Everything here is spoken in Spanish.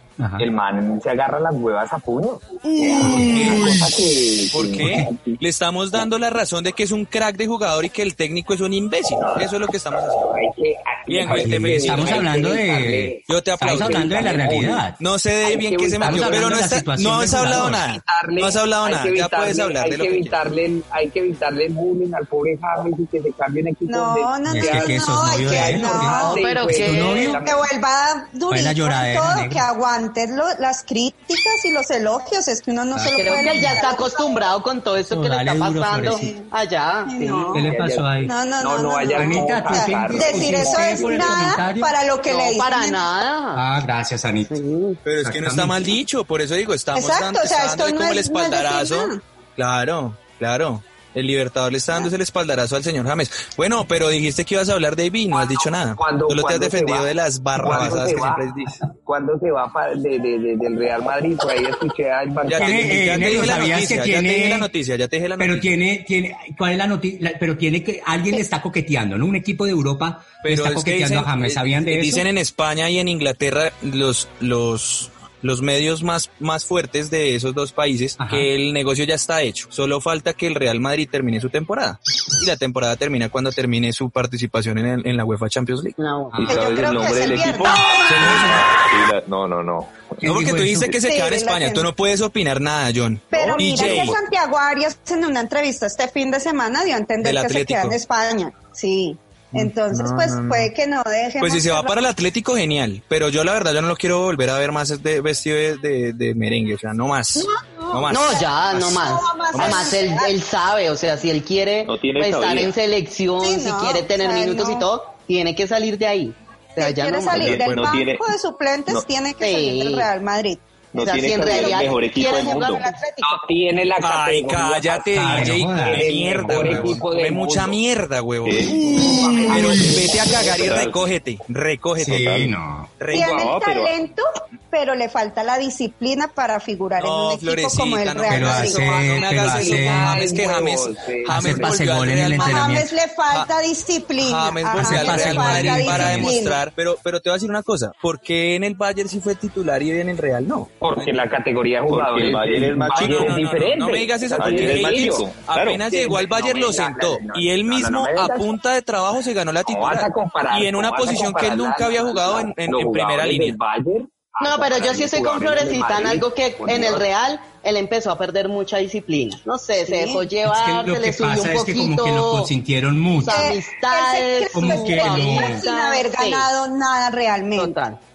Ajá. el man se agarra las huevas a puño. ¿Por qué? Le estamos dando la razón de que es un crack de jugador y que el técnico es un imbécil. Eso es lo que estamos haciendo. Bien, Juan, te felicito. Estamos hablando de. Yo te Estamos aplaudo. hablando de la realidad. No sé de Hay bien que qué se evitar- metió, Estamos pero hablando no, de la está- situación no del has hablado jugador. nada. No has hablado hay nada. que Ya evitarle- puedes hablar hay de lo que que quieras. evitarle, el- Hay que evitarle el bullying al pobre James y que se cambie un equipo. No, donde- no, no, Es que- no, que sos no, hay novio que- de él, no, No, Sí, pero pues, qué. ¿Tu novio? que vuelva durito Baila y lloradera, todo, negro. que aguantes lo- las críticas y los elogios, es que uno no se lo Ah, Creo puede que él ya está olvidar. acostumbrado con todo esto No, que le está dale duro, pasando Florecita. allá. No. ¿Qué le pasó ahí? No, no, no, No, no, allá no. Anita, no, O sea, Carlos. Decir eso es por el nada comentario. para lo que No, le dicen. para en- nada. Ah, gracias, Anita. Pero es que no está mal dicho, por eso digo, estamos Exacto, dando, o sea, está esto dándole no como el es- no es decir espaldarazo. nada. claro, claro. El Libertador le está dando el espaldarazo al señor James. Bueno, pero dijiste que ibas a hablar de Ivy, no has dicho nada. cuando- Solo te has cuando se defendido va. de las barrabasadas ¿Cuándo se que va? siempre dices. ¿Cuándo se va pa- de, de- de- del Real Madrid? Por ahí escuché a Ya te, Eh, dije- eh, ya te Nelo, dije la ¿sabías noticia, que ya te dije tiene- la noticia, ya te dije la Pero noticia. tiene, tiene, ¿cuál es la noticia? Pero tiene que, alguien le está coqueteando, ¿no? Un equipo de Europa le está coqueteando a James. eh, ¿Sabían de eso? dicen en España y en Inglaterra los los los medios más, más fuertes de esos dos países Ajá. que el negocio ya está hecho. Solo falta que el Real Madrid termine su temporada. Y la temporada termina cuando termine su participación en, el- en la UEFA Champions League. No. ¿Y Que yo sabes creo el que es nombre del el equipo? viernes. Sí, la- No, no, no. ¿Quién No porque dijo eso? tú dices que se Sí, queda en la España. gente. Tú no puedes opinar nada, John. Pero mira DJ. que Santiago Arias en una entrevista este fin de semana dio a entender Del que se Atlético. Mm, queda en España. Sí. Entonces, pues puede que no deje. Pues si se va para el Atlético, genial. Pero yo la verdad, yo no lo quiero volver a ver más de vestido de, de- de merengue. O sea, no más. No, No más. No, ya, no más. Más. No más. Además, él, él sabe, o sea, si él quiere pues, No tiene estar cabida. en selección, Sí, si no, quiere tener o sea, minutos y no. todo, tiene que salir de ahí. O sea, Si ya quiere no más. salir del Bueno, banco tiene- de suplentes, no. tiene que Sí. salir del Real Madrid. No O sea, tiene si en que ser el realidad mejor equipo quiere del jugar mundo. en el Atlético. No tiene la Ay, categoría cállate, para- DJ, Claro, come el mierda, mejor huevón. equipo del Come mundo. mucha mierda, huevón. Sí. Pero vete a cagar y Total. recógete, recógete. Sí, no. Re- Tiene No, el pero- talento, pero le falta la disciplina para figurar en No, un equipo Florecita, como el no, Real pero Madrid. hace- no me hagas pero eso, hace- James, que James, Oh, Huevos, sí. Hace James pase volvió al gol en el Real Madrid. A entrenamiento. James le falta Ja- disciplina. James a volvió al James Real le falta Madrid para disciplina. demostrar. Pero, pero te voy a decir una cosa, ¿por qué en el Bayern sí fue titular y en el Real no? Porque la categoría de Porque jugadores el Bayern es más del chico. No, Bayern es no, no, no, diferente. no me digas eso, El porque Bayern es él más hizo. chico. Claro. Apenas llegó al No Bayern me lo digas, sentó no, no, y él no, no, mismo no me digas a eso. punta de trabajo se ganó la No vas a titular comparar. y en no una vas a posición que él comparar nunca la- había jugado en, en- los en primera jugadores línea. del No, Bayern a pero yo comparar sí estoy los con jugadores del Florecita en Madrid algo que con en el los- Real él empezó a perder mucha disciplina. No sé, se Sí. dejó llevar, lo se que le subió pasa un es que como que lo poquito consintieron mucho. sus Eh, amistades, él se como creyó que que no. sin haber ganado nada realmente. total.